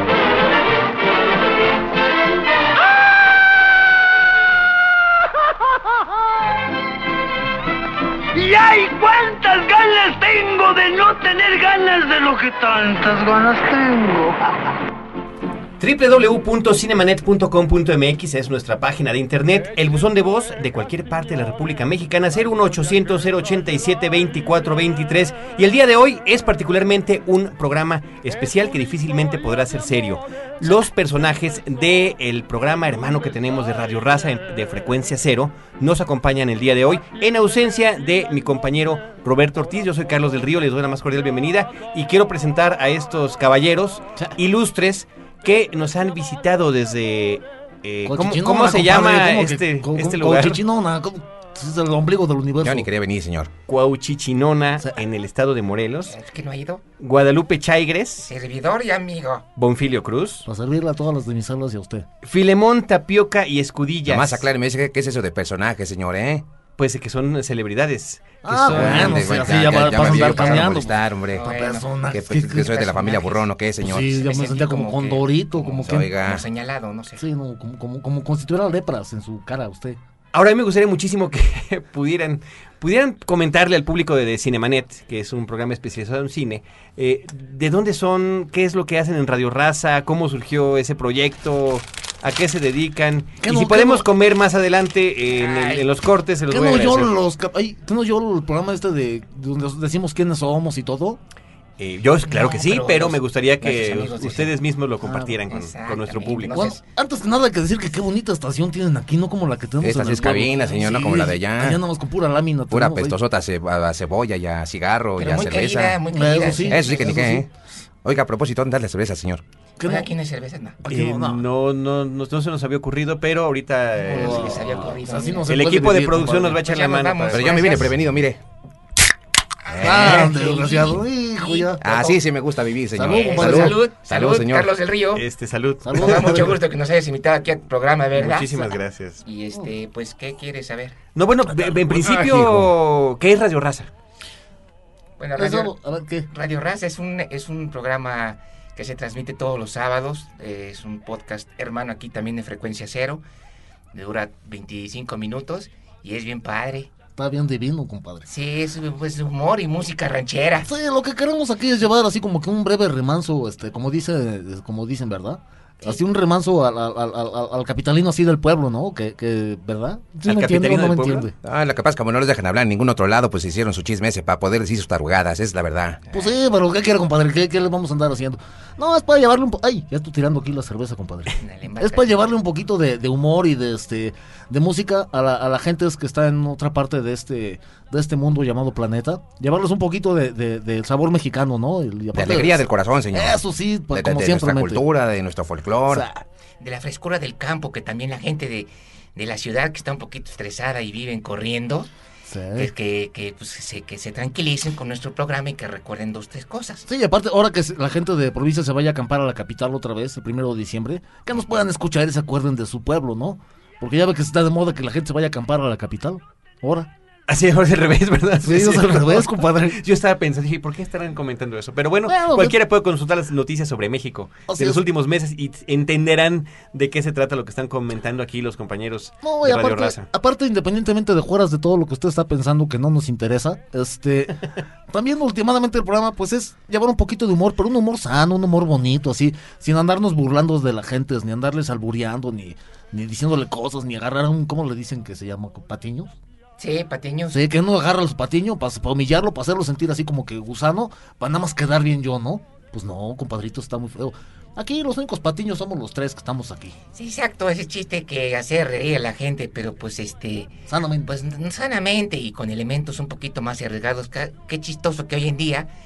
¡Y ay, cuántas ganas tengo de no tener ganas de lo que tantas ganas tengo! www.cinemanet.com.mx es nuestra página de internet. El buzón de voz de cualquier parte de la República Mexicana 01800 087 2423 y el día de hoy es particularmente un programa especial que difícilmente podrá ser serio. Los personajes del programa hermano que tenemos de Radio Raza en- de frecuencia cero nos acompañan el día de hoy en ausencia de mi compañero Roberto Ortiz. Yo soy Carlos del Río, les doy la más cordial bienvenida y quiero presentar a estos caballeros ilustres que nos han visitado desde... eh, ¿cómo, Cochinona, cómo se ah, compadre, llama ¿cómo que este, co- este co- lugar? Cochinona, ¿cómo? es el ombligo del universo. Yo ni quería venir, señor. Cuauchichinona, sea, en el estado de Morelos. Es que no ha ido. Guadalupe Chaigres, Servidor y amigo. Bonfilio Cruz, Para servirle a todas las de mis salas y a usted. Filemón Tapioca y Escudillas. Nomás acláreme, ¿qué, qué es eso de personaje, señor, eh? Pues que son celebridades. que Ah, son- bueno, Ande, sí, güey, así ya va- vas a me andar dijeron que empezaron a cambiando, molestar, hombre. Bueno, personas, Que, ¿qué- que qué- soy de la familia personajes? burrón, ¿o qué, señor? sí, yo me sentí sentía como, como que- condorito, como, que... Oiga, Como señalado, no sé. Sí, no, como, como, como constituir lepras en su cara usted. Ahora a mí me gustaría muchísimo que pudieran, pudieran comentarle al público de, de Cinemanet, que es un programa especializado en cine, eh, de dónde son, qué es lo que hacen en Radio Raza, cómo surgió ese proyecto, a qué se dedican. ¿Qué y no- si qué podemos no- comer más adelante en, el- Ay. en los cortes, se los eh. ¿Qué voy a no yo agradecer. los... cap- ay, ¿Qué no yo el programa este de donde decimos quiénes somos y todo? Eh, yo claro que No, sí, pero, pero los- me gustaría nuestros que amigos de ustedes mismos lo compartieran con- con, exactamente, nuestro público. No Bueno, sé. antes que nada hay que decir que qué bonita estación tienen aquí, no como la que tenemos Esta en sí el es cabina, pueblo. señor, no como la de allá. Allá nada más con pura lámina. pura tenemos ahí. pestosota a, ce- a- a cebolla y a cigarro y Pero a muy cerveza. querida, muy Eso querida. sí. Eso sí que ni Eso qué, sí. ¿eh? Oiga, a propósito, ¿dónde está la cerveza, señor? ¿Qué no? Oiga, ¿quién es cerveza? No. Aquí Eh, no, no, no. no, no- no se nos había ocurrido, pero ahorita eh, No, se les había ocurrido, Ah, Así mira. no se el puede equipo de vivir, producción nos va a compadre. echar Pues la ya nos mano. vamos. para- Pero yo me vine gracias. prevenido, mire. Ah, Sí. Ah, desgraciado. Hijo, ya. Así sí me gusta vivir, señor. Salud, Eso, compadre. Eh, salud, Salud, señor. Carlos del Río. Este, salud. Salud. Nos da mucho gusto que nos hayas invitado aquí al programa, ¿verdad? Muchísimas gracias. Y este, pues, ¿qué quieres saber? No, bueno, de- de- en principio, hijo. ¿qué es Radio Raza? Bueno, Eso, Radio, a ver, ¿qué? Radio Raza es un, es un programa que se transmite todos los sábados. eh, Es un podcast hermano aquí también de frecuencia cero. Dura 25 minutos y es bien padre. Está bien divino, compadre. Sí, es pues, humor y música ranchera. Sí, lo que queremos aquí es llevar así como que un breve remanso, este, como dice, como dicen, ¿verdad? Así un remanso al, al- al- al- al capitalino así del pueblo, ¿no? Que, que ¿verdad? Sí, ¿Al no entiende, capitalino no me del pueblo? entiende. Ah, lo que pasa es que como no les dejan hablar en ningún otro lado, pues hicieron su chisme ese para poder decir sus tarugadas, es la verdad. Pues sí, pero ¿qué quiere, compadre? ¿Qué, qué le vamos a andar haciendo? No, es para llevarle un po... Ay, ya estoy tirando aquí la cerveza, compadre. Ándale, Es embarca. para llevarle un poquito de, de humor y de este de música a la, a la gente que está en otra parte de este de este mundo llamado planeta. Llevarles un poquito de, de- del sabor mexicano, ¿no? Y De aparte- alegría del corazón, señor. pues, Eso sí, pues, De- de- como de siempre. nuestra mente. cultura, de nuestro O folclore. sea, De la frescura del campo, que también la gente de, de la ciudad que está un poquito estresada y viven corriendo, sí. que, que, que, pues, se, que se tranquilicen con nuestro programa y que recuerden dos, tres cosas. Sí, y aparte, ahora que se- la gente de provincia se vaya a acampar a la capital otra vez, el primero de diciembre, que nos puedan escuchar y se acuerden de su pueblo, ¿no? Porque ya ve que está de moda que la gente se vaya a acampar a la capital. Ahora. Así ahora es al revés, ¿verdad? Sí, es es al cierto. revés, compadre. Yo estaba pensando, dije, ¿por qué estarán comentando eso? Pero bueno, Bueno, pues- cualquiera puede consultar las noticias sobre México O de sea, los es- últimos meses y t- entenderán de qué se trata lo que están comentando aquí los compañeros No, y de Radio aparte, Raza. aparte, independientemente de juegas de todo lo que usted está pensando que no nos interesa, este, también últimamente el programa pues es llevar un poquito de humor, pero un humor sano, un humor bonito, así, sin andarnos burlando de la gente, ni andarles albureando, ni, ni diciéndole cosas, ni agarrar un, ¿cómo le dicen que se llama? ¿Patiños? Sí, Patiño. Sí, que uno agarra su patiño para humillarlo, para hacerlo sentir así como que gusano, para nada más quedar bien yo, ¿no? Pues no, compadrito, está muy feo. Aquí los únicos patiños somos los tres que estamos aquí, Sí, exacto, ese chiste que hace reír a la gente, pero pues este, sanamente. pues n- sanamente y con elementos un poquito más arriesgados. Ca- Qué chistoso que hoy en día